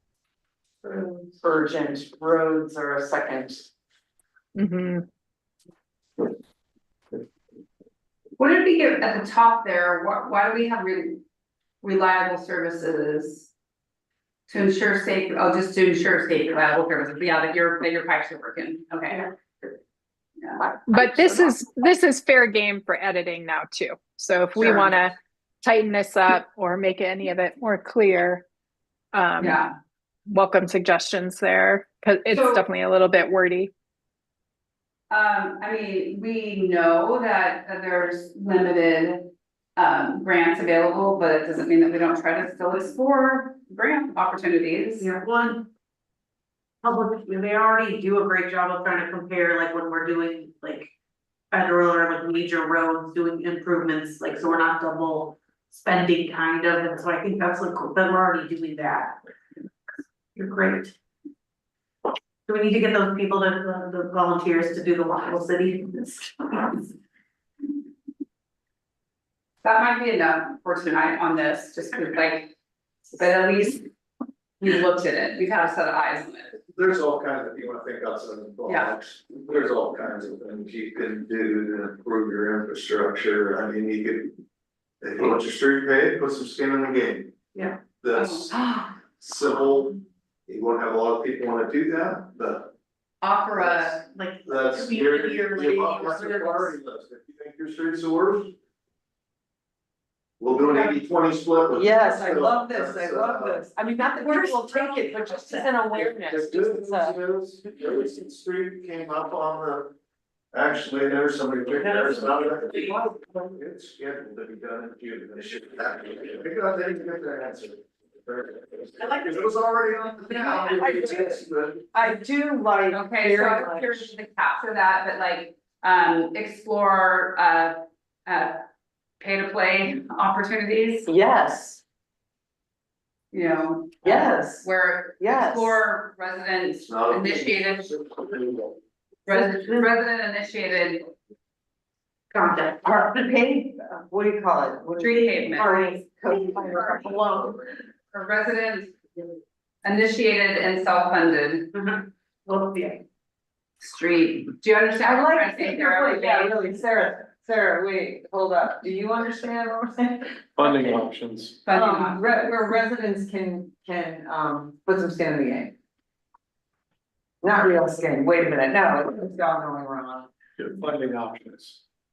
Urgent roads are a second. Mhm. What did we get at the top there, why, why do we have re- reliable services? To ensure safe, oh, just to ensure safe, reliable services, yeah, that your, that your pipes are working, okay. But this is, this is fair game for editing now too. So if we Sure. want to tighten this up or make any of it more clear, um, Yeah, welcome suggestions there, because it's So- definitely a little bit wordy. um, I mean, we know that that there's limited. Um, grants available, but it doesn't mean that we don't try to still explore grant opportunities. Yeah, one. Public, they already do a great job of trying to compare, like when we're doing like. Federal or like major roads, doing improvements, like so we're not double spending kind of, and so I think that's like, then we're already doing that. You're great. Do we need to get those people to, the the volunteers to do the Waffle City? That might be enough for tonight on this, just 'cause, like, but at least we looked at it, we've had a set of eyes on it. There's all kinds of, you wanna think outside the box, there's all kinds of things you can do to improve your infrastructure, I mean, you could. If you want your street paved, put some skin in the game. Yeah. Oh. That's simple, you won't have a lot of people wanna do that, but Offer a, Like, that's Community your, or your lot- ladies that's your or- priority list, if you think your streets are worse. We'll do an 80-20 split with. Yes, so that's, uh, I mean, not that people will take it, but just as an awareness, The good just as a. news is, Jefferson Street came up on the, actually, there's somebody, there's another. It's scheduled to be done in June, they should have, they got, they didn't get their answer. I like this. It was already on. the Yeah, I- I- Yes, but- I do like okay, so I'm curious to capture that, but like, um, explore, uh, uh. Pay to play opportunities, Yes, you know. yes, Where yes. explore resident It's not- initiated, resident, resident initiated content. Or pay, uh, what do you call it? What do you- tree pavement. Alright, code. Hello. For residents initiated and self-funded Mm-hmm. Mhm. Well, yeah. street, do you understand? I what I'm like, trying to say it. there? You're right. yeah, really, Sarah, Sarah, wait, hold up, do you understand what I'm saying? Funding options. Funding Um, re- where residents can, can, um, put some skin in the game. Not real skin, wait a minute, no, it's all going wrong. Funding options.